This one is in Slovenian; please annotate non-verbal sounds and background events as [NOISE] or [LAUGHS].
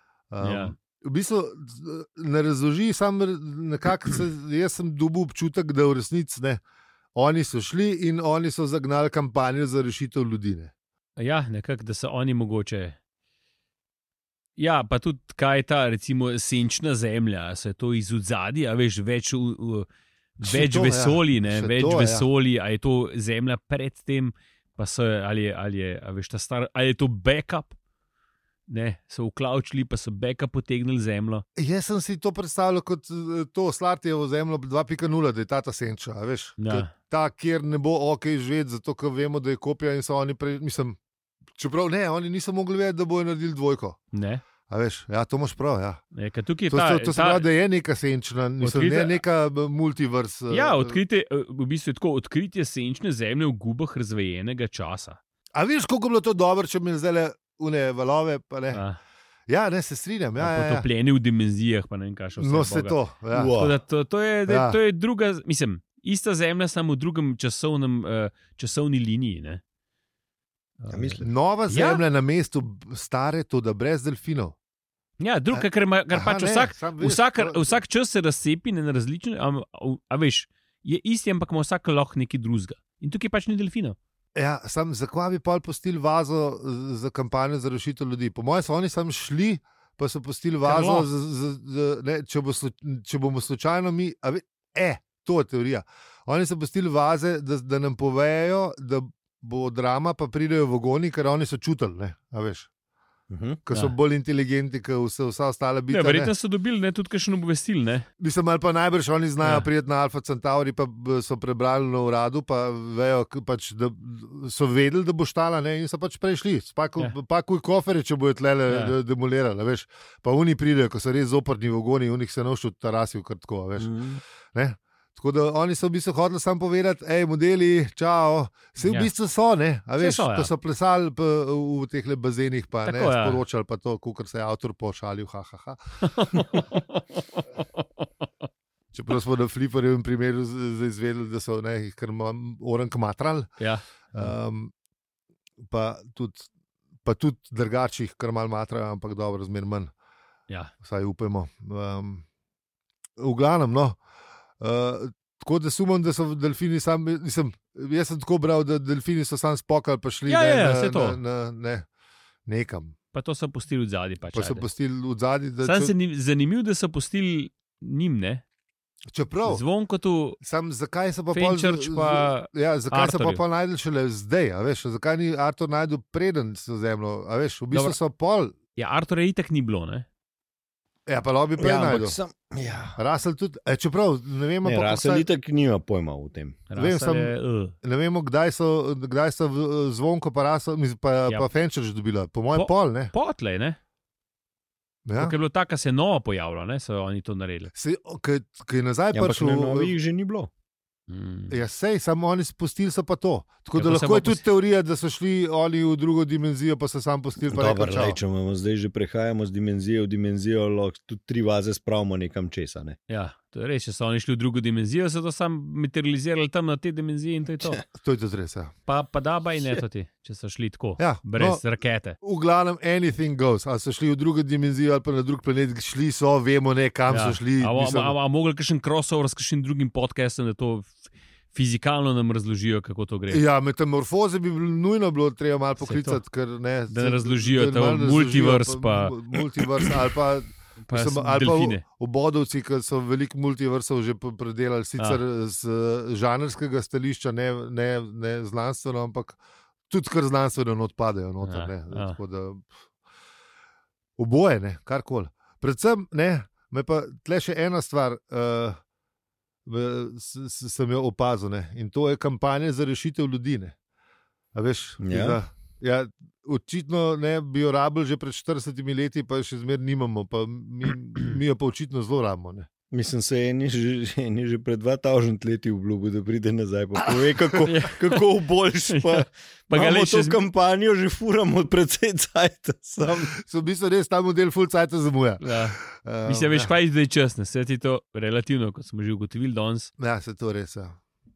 Um, Ja. V bistvu z- ne razloži, samo nekako se- jaz sem dobil občutek, da v resnici ne. Oni so šli in oni so zagnali kampanjo za rešitev ljudi. Ne. Ja, nekako, da so oni mogoče. Ja, pa tudi kaj je ta, recimo, senčna zemlja, se to iz zadja, veš, več, v- v- Še več to, ja. vesolji, ne, Še več to, ja. to, vesolji, ja. a je to zemlja predtem, pa so, ali je, ali je, a veš, ta star, ali je to backup, ne, so uklaučili, pa so backup potegnili zemljo. Jaz sem si to predstavljal kot eh, to Slartijevo zemljo 2.0, da je ta ta senča, a veš. Ja. To je Ta, kjer ne bo ok živeti, zato ker vemo, da je kopija in so oni prej, mislim, čeprav ne, oni niso mogli vedeti, da bojo naredili dvojko. Ne, A veš, ja, to imaš prav, ja. ne, ker tukaj je To, ta, to, to se ta- pravi, da je neka senčna, mislim, ne Odkrite- neka eh, multiverse. eh, Ja, odkrite, eh, v bistvu je tako odkritje senčne zemlje v gubah razvejenega časa. A veš, kako bi bilo to dobro, če bi imeli zdaj une valove? pa Ne? Ja. Ja, ne se strinjam. Ja, ja, ja. potopljeni v dimenzijah, pa ne vem, kaj še vse. No, se boga. to. Ja. Wow. Tako da To, to, je, Ja. da, to je druga, mislim, ista zemlja, samo v drugem časovnem, uh, časovni liniji. Ne? Ja, mislim. Nova Ja. zemlja ja. na mestu b- stare, to da brez delfinov. Ja, drug, kar, ima- kar Aha, pač ne, vsak, sam veš, vsak, to- vsak čas se razcepi na različne, a, a, a veš, je isti, ampak ima vsak lahko nekaj drugega. In tukaj pač ni delfinov. Ja, sam zakaj bi pol postili vazo z- za kampanjo za rešitev ljudi? Po mojem, so oni sam šli, pa so postili vazo, lahko. z, z, z, ne, če, bo, slu- če bomo slučajno mi. a Ve, e, to je teorija. Oni so postili vaze, da, da nam povejo, da bo drama, pa pridejo vagoni, ker oni so čutili, ne, a veš. Mhm. Ker so Ja. bolj inteligentni, kot vse, vsa ostala bitja. Ja, ne. verjetno so dobili ne, tudi kakšen obvestil. Ne? Mislim, ali pa najbrž oni znajo ja. Ja. priti na Alfa Centauri, pa b- so prebrali na uradu, pa vejo, k- pač, da so vedeli, da bo štala ne, in so pač prešli. Spakuj Ja. ja. kofere, če bojo tlele Ja. ja. demolirali. veš. Pa oni pridejo, ko so res zoprni vogoni, unih se nošil tarasijo krtko. Veš. Mhm. Ne? Tako da oni so v bistvu hodili samo povedati, hej, modeli, čau. Se v Ja. bistvu so, ne, a Saj veš, so, ja. ko so plesali p, v teh bazenih, pa ne, Tako, ja. sporočali [LAUGHS] pa to, kar se je avtor pošalil, ha, ha, ha. Čeprav smo na fliperjevem primeru z- zdaj izvedeli, da so ne, jih kar oren kmatral, Ja. um, pa tudi, pa tudi drugačnih kar mal matrajo, ampak dobro, zmer manj. Ja. Vsaj upajmo. Um, v glavnem, no. Uh, Tako da sumim, da so delfini sami. Mislim, jaz sem tako bral, da delfini so sami spokali, pa šli Ja, ne, ja, ja, na, saj to. na, na, ne, nekam. Pa to so pustili zadnji. Pač, Pa so ajde. postili v zadnji, da Sam če- zanim, zanimivo, da so pustili njim, ne? čeprav. Zvonko tu, Sam zakaj se pa pol Fenčerč pa. Ja, zakaj se pa Arturju. pol najdel šele zdaj, a veš, zakaj ni Artur najdel preden so zemljo, a veš, v bistvu Dobro. so pol, Ja, Artur je itak ni bilo, ne? ja, pa lobi prej Ja, ja, najdel. ampak sam, ja. Rasel tudi, e, čeprav ne vemo, Ne, pa, Rasel kdaj, itak nima pojma o tem. Rasel samo- je, eh. ne vemo kdaj so, kdaj so v- zvonko pa Rasel, mislim, pa, Ja. ja. pa Fenčerč dobila, po mojem Po- pol, ne. Potlej, ne? Ja. Ja. Ker je bilo tako, se je novo pojavilo, ne? so oni to naredili. Se, kaj, kaj je nazaj Ja, ja, ampak prišel, na novih že ni bilo. Mm. ja, sej, samo oni spustili so pa to. Tako Ja, da pa se lahko je pa tudi pos- teorija, da so šli oni v drugo dimenzijo, pa so sam pustili pa Dobar, rekli, "Čao." lej, če imamo zdaj že prehajamo z dimenzije v dimenzijo, lahko tudi tri vaze spravimo nekam česa. Ne? Ja, to je res, če so oni šli v drugo dimenzijo, so to sam materializirali tam na te dimenzije in to je to. To je tudi res, [LAUGHS] ja. Pa, pa da, baj ne to ti, če so šli tako, Ja, no. brez no. rakete. V glavnem, anything goes. Ali so šli v drugo dimenzijo ali pa na drug planet, šli so, vemo, ne, kam Ja. ja. so šli. A bo- mislim, a- a- a mogli kakšen crossover s kakšnim drugim podcastom, da to f- fizikalno nam razložijo, kako to gre. Ja, metamorfoze bi bilo nujno bilo treba malo Saj to. poklicati, ker ne. Da ne razložijo da ta malo razložijo, multiverse pa- Multiverse ali pa. Pa Mislim, sem ali pa v, delfine. [LAUGHS] [LAUGHS] v Bodovci, ki so veliko multiversov že p- predelali, sicer z eh, žanrskega stališča, ne, ne, ne znanstveno, ampak tudi kar znanstveno odpadajo. Noter, Ja, ne, ja. Tako da, pf, oboje, ne, karkoli. Predvsem ne, me pa tle še ena stvar. Uh, Sem jo opazil ne? in to je kampanja za rešitev ljudi. ne. A Veš, ki Ja. ga- ja, očitno ne, bi jo rabili že pred 40 leti, pa jo še zmeraj nimamo, pa mi, mi jo pa očitno zelo rabimo. Ne. Mislim, se je ni že, [LAUGHS] ni že pred 2000 leti obljubil, da pride nazaj. Pa pove, [LAUGHS] kako, Ja. kako [LAUGHS] boljš. Pa, Pa ga le imamo še to zmeraj. kampanjo že furamo, predvsej cajt. [LAUGHS] So v bistvu res ta model full cajt zamuja. Ja. Uh, Mislim, veš, ja. kaj je zdaj čas, ne se ti to relativno, kot smo že ugotovili danes. Ja, se to res. Ja. ne, [LAUGHS]